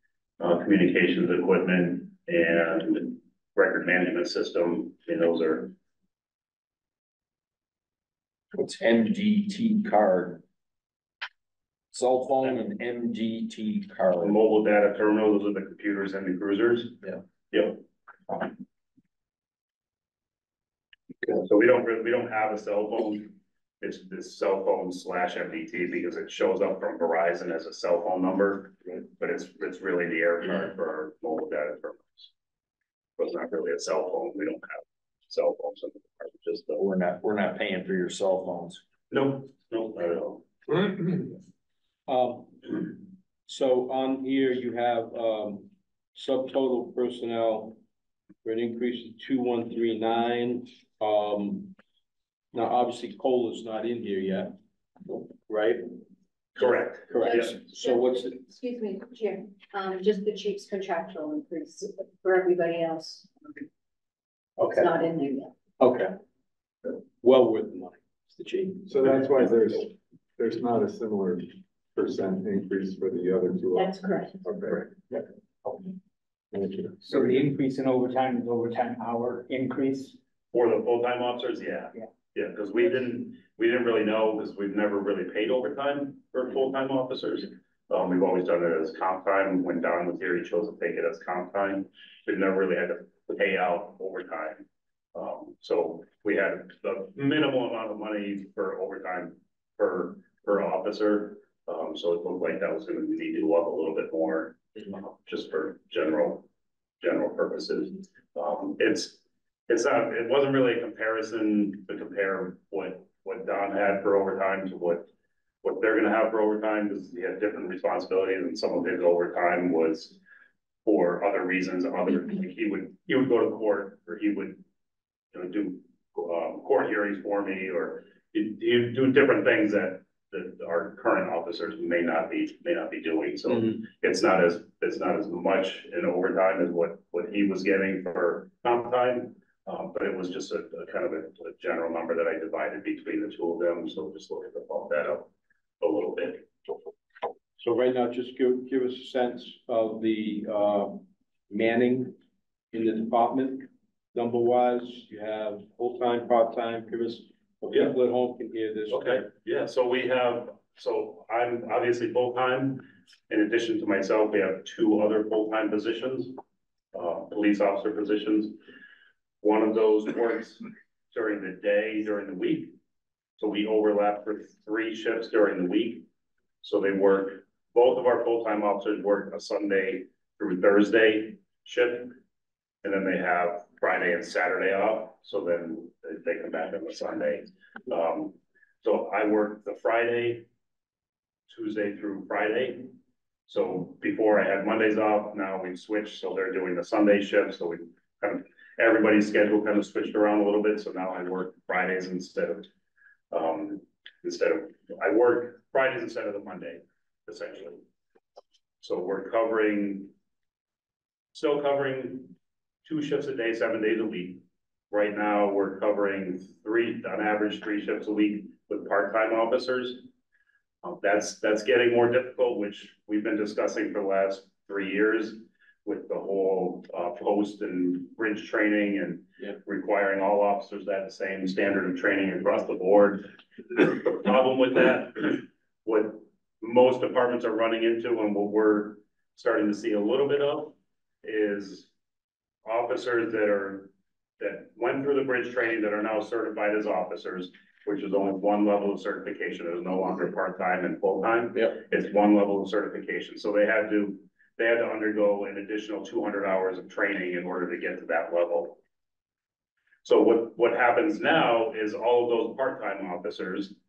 uh, communications equipment and record management system, and those are, What's MDT card? Cell phone and MDT the card. mobile data terminals, those are the computers and the cruisers. Yeah. Yep. So we don't, really- we don't have a cell phone. It's this cell phone slash MDT because it shows up from Verizon as a cell phone number. But it's, it's really the air card for our mobile data terminals. But it's not really a cell phone. We don't have cell phones in the department, just the, We're not, we're not paying for your cell phones. no, no, not at all. Um, so on here you have, um, subtotal personnel for an increase of two, one, three, nine. Um, now, obviously, COLA's not in here yet, right? Correct. Correct. Yeah. So what's the, Excuse me, Jim, um, just the chief's contractual increase for everybody else. It's okay, not in there yet. okay. Well worth the money, it's the chief. So that's why there's, there's not a similar percent increase for the other two. That's correct. Okay. So the increase in overtime is overtime hour increase? For the full-time officers, yeah. Yeah. Yeah, because we didn't, we didn't really know, because we've never really paid overtime for full-time officers. Um, we've always done it as comp time. When Don was here, he chose to take it as comp time. We've never really had to pay out overtime. Um, so we had the minimal amount of money for overtime per, per officer. Um, so it looked like that was gonna need to go up a little bit more, uh, just for general, general purposes. Um, it's, it's not, it wasn't really a comparison to compare what, what Don had for overtime to what, what they're gonna have for overtime, because he had different responsibilities, and some of his overtime was for other reasons, other, like he would, he would go to court, or he would, you know, do, um, court hearings for me, or he'd, he'd do different things that, that our current officers may not be, may not be doing, so it's not as, it's not as much in overtime as what, what he was getting for comp time. Um, but it was just a, a kind of a, a general number that I divided between the two of them, so just looking to bump that up a little bit. So right now, just give, give us a sense of the, uh, manning in the department. Number wise, you have full-time, part-time, give us, Yeah. people at home can hear this. Okay, yeah, so we have, so I'm obviously full-time. In addition to myself, we have two other full-time positions, uh, police officer positions. One of those works during the day, during the week. So we overlap for three shifts during the week. So they work, both of our full-time officers work a Sunday through Thursday shift. And then they have Friday and Saturday off, so then they- come back on the Sunday. Um, so I work the Friday, Tuesday through Friday. So before I had Mondays off, now we've switched, so they're doing the Sunday shift, so we kind of, everybody's schedule kind of switched around a little bit, so now I work Fridays instead of. Um, instead of, I work Fridays instead of the Monday, essentially. So we're covering. Still covering two shifts a day, seven days a week. Right now, we're covering three, on average, three shifts a week with part-time officers. Uh, that's, that's getting more difficult, which we've been discussing for the last three years with the whole, uh, post and bridge training and Yeah. requiring all officers to have the same standard of training across the board. The Problem with that, what most departments are running into and what we're starting to see a little bit of is officers that are, that went through the bridge training that are now certified as officers, which is only one level of certification. It is no longer part-time and full-time. Yep. It's one level of certification. So they had to, they had to undergo an additional two hundred hours of training in order to get to that level. So what, what happens now is all of those part-time officers